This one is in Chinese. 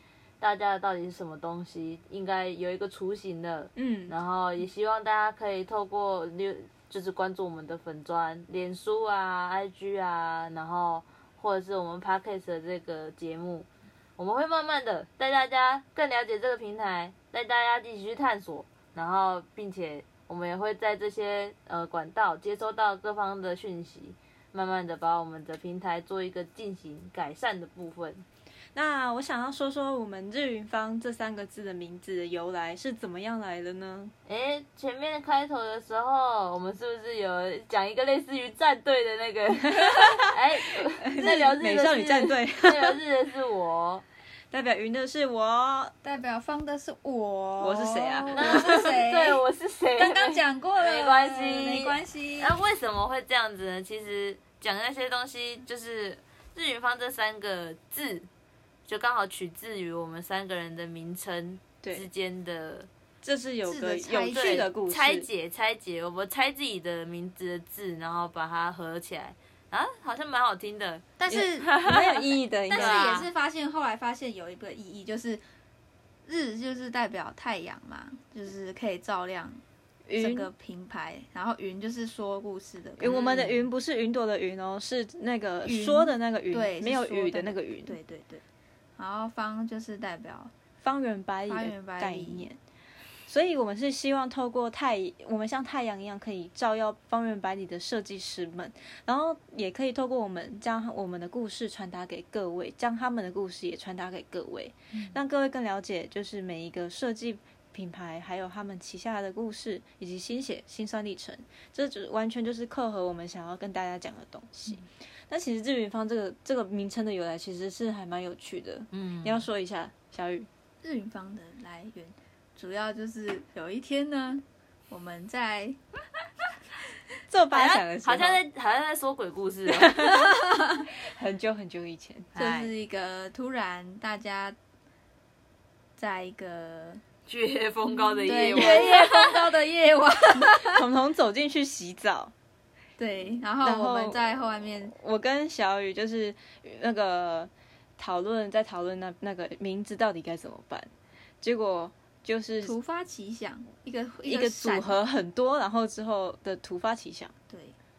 大家的到底是什么东西，应该有一个雏形了。嗯，然后也希望大家可以透过留就是关注我们的粉砖、脸书啊、IG 啊，然后或者是我们 Podcast 的这个节目，我们会慢慢的带大家更了解这个平台，带大家一起去探索，然后并且我们也会在这些呃管道接收到各方的讯息，慢慢的把我们的平台做一个进行改善的部分。那我想要说说我们日云坊这三个字的名字的由来是怎么样来的呢？诶，前面开头的时候，我们是不是有讲一个类似于战队的 那个？哎，那聊日美的少是女战，队那聊日的是 我， 代表云的是我，代表方的是我，我是谁啊我是谁？对，我是谁？刚刚。讲过了，没关系没关系。那为什么会这样子呢？其实讲那些东西，就是日语方这三个字，就刚好取自于我们三个人的名称之对，间的这是有个字的拆有解趣的故事。拆解拆解，我们拆自己的名字的字，然后把它合起来啊，好像蛮好听的。但是蛮有意义的，应但该是啊也是发现后来发现有一个意义，就是日就是代表太阳嘛，就是可以照亮整云个品牌，然后云就是说故事的啊云，我们的嗯云不是云朵的云哦，是那个云说的那个云，对，没有是说雨的那个云。对对对。然后方就是代表方圆百里方圆百的里概念。所以我们是希望透过太，我们像太阳一样可以照耀方圆百里的设计师们，然后也可以透过我们将我们的故事传达给各位，将他们的故事也传达给各位，嗯让各位更了解就是每一个设计。品牌还有他们旗下的故事以及心血辛酸历程，这就完全就是扣合我们想要跟大家讲的东西。嗯那其实“日云坊”这个这个名称的由来其实是还蛮有趣的，你嗯，要说一下小雨。日云方的来源，主要就是有一天呢，我们在做好八强像的时候，好像在好像在说鬼 故事、哦，很久很久以前，这是一个突然大家在一个巨夜风高的夜对晚，月夜风高的夜晚，彤彤走进去洗澡，对，然后然后我们在后面我跟小雨就是那个讨论，在讨论那那个名字到底该怎么办，结果就是突发奇想，一个一个组闪合很多，然后之后的突发奇想，对，